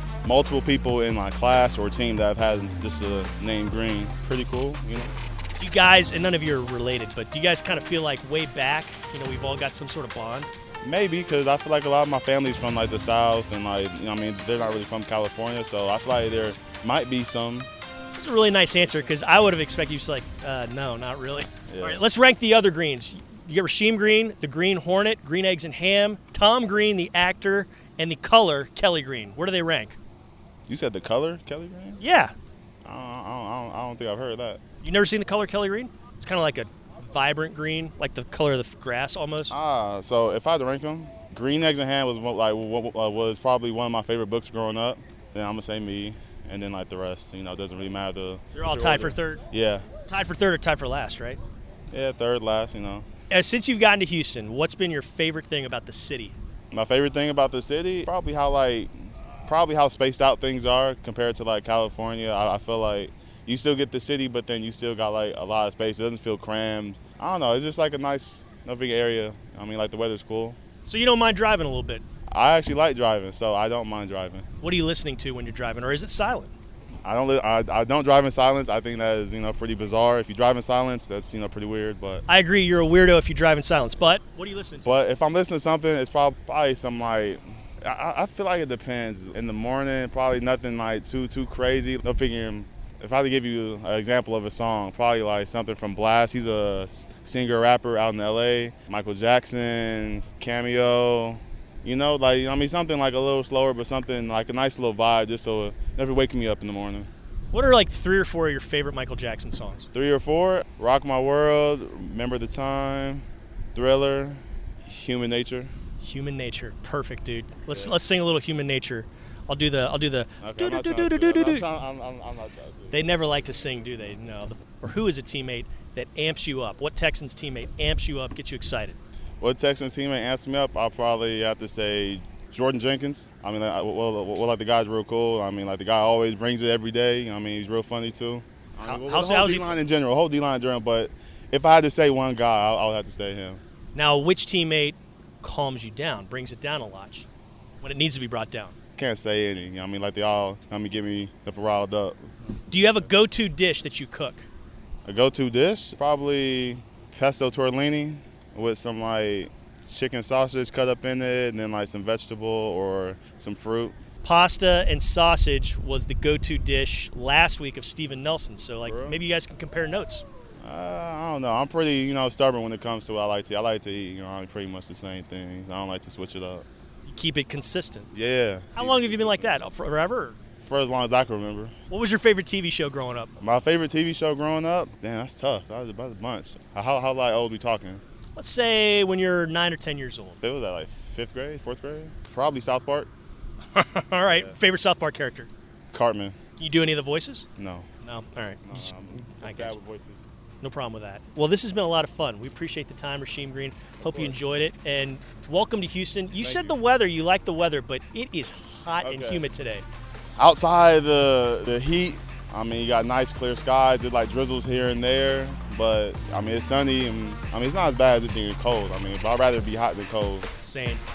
multiple people in my class or team that have had just a name green. Pretty cool, you know. You guys, and none of you are related, but do you guys kind of feel like way back? You know, we've all got some sort of bond. Maybe because I feel like a lot of my family's from like the South and like you know, I mean they're not really from California, so I feel like there might be some. It's a really nice answer because I would have expected you to like, uh, no, not really. Yeah. All right, let's rank the other greens. You got Rasheem Green, the Green Hornet, Green Eggs and Ham, Tom Green, the actor, and the color Kelly Green. Where do they rank? You said the color Kelly Green? Yeah. I don't, I don't, I don't think I've heard that. You never seen the color Kelly Green? It's kind of like a vibrant green, like the color of the grass almost. Ah, so if I had to rank them, Green Eggs in Hand was like uh, was probably one of my favorite books growing up. Then I'm gonna say me, and then like the rest, you know, it doesn't really matter. The, You're all tied order. for third. Yeah. Tied for third or tied for last, right? Yeah, third last, you know. Uh, since you've gotten to Houston, what's been your favorite thing about the city? My favorite thing about the city, probably how like, probably how spaced out things are compared to like California. I, I feel like you still get the city, but then you still got like a lot of space. It doesn't feel crammed. I don't know. It's just like a nice, no big area. I mean, like the weather's cool. So you don't mind driving a little bit? I actually like driving, so I don't mind driving. What are you listening to when you're driving, or is it silent? I don't. Li- I, I don't drive in silence. I think that is you know pretty bizarre. If you drive in silence, that's you know pretty weird. But I agree, you're a weirdo if you drive in silence. But what are you listening to? But if I'm listening to something, it's probably, probably some like I, I feel like it depends. In the morning, probably nothing like too too crazy. No figuring if I had to give you an example of a song, probably like something from Blast. He's a singer rapper out in LA. Michael Jackson, Cameo. You know, like I mean, something like a little slower, but something like a nice little vibe, just so it never waking me up in the morning. What are like three or four of your favorite Michael Jackson songs? Three or four: "Rock My World," "Remember the Time," "Thriller," "Human Nature." Human Nature, perfect, dude. Let's yeah. let's sing a little "Human Nature." I'll do the I'll do the okay, They never like to sing, do they? No. Or who is a teammate that amps you up? What Texans teammate amps you up, gets you excited? What Texans teammate amps me up? I'll probably have to say Jordan Jenkins. I mean, I, well, well, like the guy's real cool. I mean, like the guy always brings it every day. I mean, he's real funny too. I how, mean, well, how's, the whole D line in general, whole D line in general. But if I had to say one guy, I'll, I'll have to say him. Now, which teammate calms you down, brings it down a notch when it needs to be brought down? can't say any. You know I mean, like they all, I mean, get me the riled up. Do you have a go-to dish that you cook? A go-to dish, probably pesto tortellini with some like chicken sausage cut up in it, and then like some vegetable or some fruit. Pasta and sausage was the go-to dish last week of Steven Nelson. So like, maybe you guys can compare notes. Uh, I don't know. I'm pretty, you know, stubborn when it comes to what I like to. Eat. I like to eat, you know, I'm pretty much the same things. I don't like to switch it up keep it consistent. Yeah. How long have you been like that? Forever? For as long as I can remember. What was your favorite TV show growing up? My favorite TV show growing up? Damn, that's tough. That was about a bunch. How, how like old we talking? Let's say when you're nine or 10 years old. It was at like fifth grade, fourth grade? Probably South Park. All right. Yeah. Favorite South Park character? Cartman. Can you do any of the voices? No. No? All right. No, just, i bad with voices. No problem with that. Well, this has been a lot of fun. We appreciate the time, Rasheem Green. Hope you enjoyed it. And welcome to Houston. You Thank said you. the weather, you like the weather, but it is hot okay. and humid today. Outside the, the heat, I mean, you got nice clear skies. It like drizzles here and there, but I mean, it's sunny. And, I mean, it's not as bad as it being cold. I mean, I'd rather be hot than cold. Same.